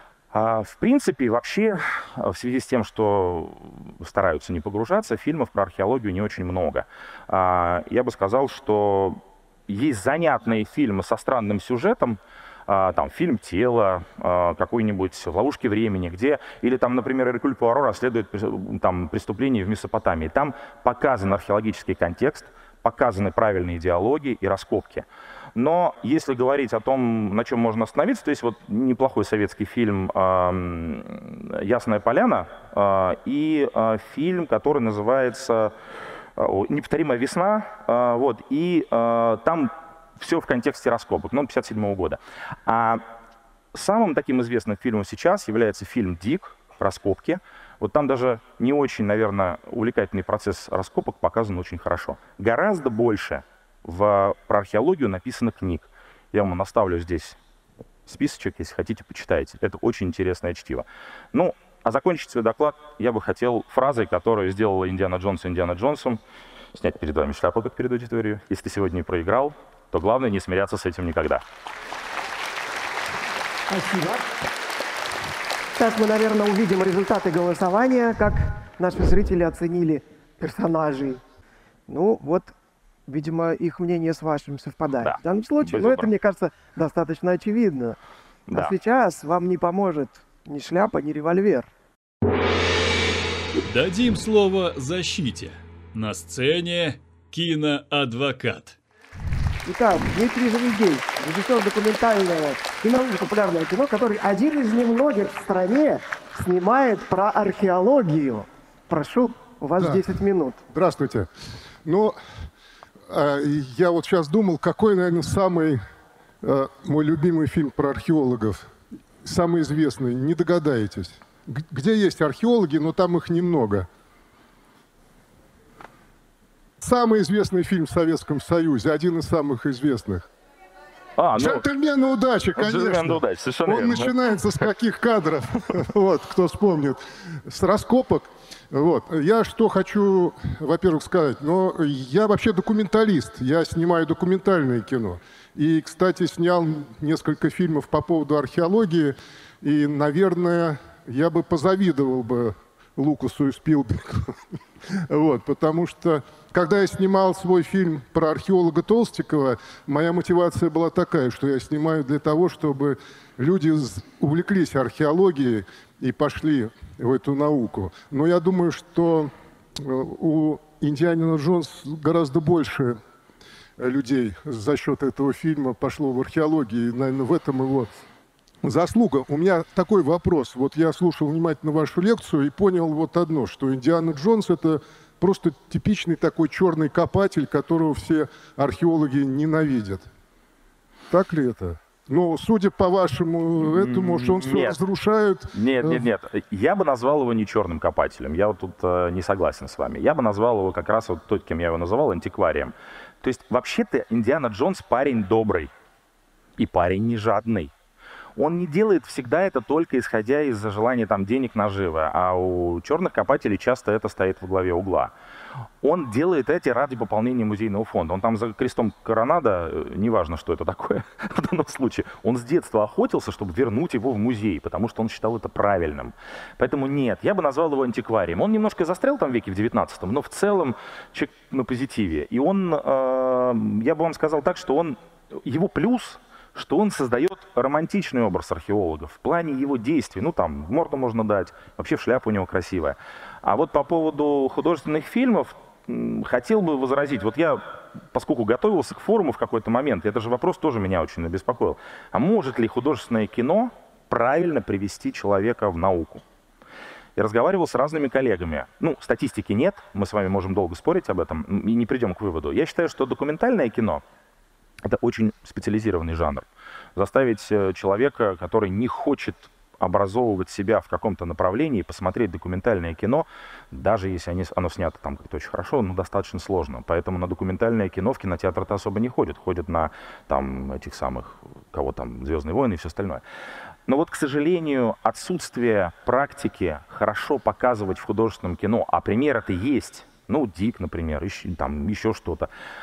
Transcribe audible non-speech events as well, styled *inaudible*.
В принципе, вообще, в связи с тем, что стараются не погружаться, фильмов про археологию не очень много. Я бы сказал, что есть занятные фильмы со странным сюжетом, а, там, фильм «Тело», а, какой-нибудь «В ловушке времени», где, или там, например, Эркюль Пуаро расследует там, преступление в Месопотамии. Там показан археологический контекст, показаны правильные диалоги и раскопки. Но если говорить о том, на чем можно остановиться, то есть вот неплохой советский фильм «Ясная поляна» э, и э, фильм, который называется «Неповторимая весна». Вот, и там все в контексте раскопок, ну, 57 года. А самым таким известным фильмом сейчас является фильм «Дик», раскопки. Вот там даже не очень, наверное, увлекательный процесс раскопок показан очень хорошо. Гораздо больше в, про археологию написано книг. Я вам наставлю здесь списочек, если хотите, почитайте. Это очень интересное чтиво. Ну, а закончить свой доклад я бы хотел фразой, которую сделала Индиана Джонс Индиана Джонсом. Снять перед вами шляпу, как перед аудиторией. Если ты сегодня проиграл, то главное не смиряться с этим никогда. Спасибо. Сейчас мы, наверное, увидим результаты голосования, как наши зрители оценили персонажей. Ну, вот, видимо, их мнение с вашим совпадает. Да. В данном случае, ну, это, мне кажется, достаточно очевидно. А да. А сейчас вам не поможет ни шляпа, ни револьвер. Дадим слово защите. На сцене киноадвокат. Итак, Дмитрий Завидей, режиссер документального и научно-популярного кино, который один из немногих в стране снимает про археологию. Прошу, у вас да. 10 минут. Здравствуйте. Ну, а, я вот сейчас думал, какой, наверное, самый а, мой любимый фильм про археологов, самый известный, не догадаетесь. Где есть археологи, но там их немного – Самый известный фильм в Советском Союзе, один из самых известных. А, ну, Джентльмены удачи, конечно. Джентльмены удачи, совершенно Он верно. начинается с каких кадров, *laughs* вот, кто вспомнит, с раскопок. Вот. Я что хочу, во-первых, сказать, но я вообще документалист, я снимаю документальное кино. И, кстати, снял несколько фильмов по поводу археологии, и, наверное, я бы позавидовал бы Лукасу и Спилбергу. *laughs* Вот, потому что, когда я снимал свой фильм про археолога Толстикова, моя мотивация была такая, что я снимаю для того, чтобы люди увлеклись археологией и пошли в эту науку. Но я думаю, что э, у Индианина Джонс гораздо больше людей за счет этого фильма пошло в археологию. И, наверное, в этом его заслуга. У меня такой вопрос. Вот я слушал внимательно вашу лекцию и понял вот одно, что Индиана Джонс — это просто типичный такой черный копатель, которого все археологи ненавидят. Так ли это? Но судя по вашему этому, что он все нет. разрушает... Нет, нет, нет. Я бы назвал его не черным копателем. Я вот тут э, не согласен с вами. Я бы назвал его как раз вот тот, кем я его называл, антикварием. То есть вообще-то Индиана Джонс парень добрый. И парень не жадный он не делает всегда это только исходя из желания там денег наживы, а у черных копателей часто это стоит в главе угла. Он делает эти ради пополнения музейного фонда. Он там за крестом коронада, э, неважно, что это такое *laughs* в данном случае, он с детства охотился, чтобы вернуть его в музей, потому что он считал это правильным. Поэтому нет, я бы назвал его антикварием. Он немножко застрял там веке в 19 но в целом человек на позитиве. И он, э, я бы вам сказал так, что он, его плюс что он создает романтичный образ археолога в плане его действий. Ну, там, в морду можно дать, вообще в шляпу у него красивая. А вот по поводу художественных фильмов, хотел бы возразить. Вот я, поскольку готовился к форуму в какой-то момент, это же вопрос тоже меня очень обеспокоил. А может ли художественное кино правильно привести человека в науку? Я разговаривал с разными коллегами. Ну, статистики нет, мы с вами можем долго спорить об этом и не придем к выводу. Я считаю, что документальное кино — это очень специализированный жанр. Заставить э, человека, который не хочет образовывать себя в каком-то направлении, посмотреть документальное кино, даже если они, оно снято там как-то очень хорошо, но достаточно сложно. Поэтому на документальное кино в кинотеатр-то особо не ходят. Ходят на там этих самых, кого там, «Звездные войны» и все остальное. Но вот, к сожалению, отсутствие практики хорошо показывать в художественном кино, а примеры-то есть, ну, Дик, например, еще, там еще что-то,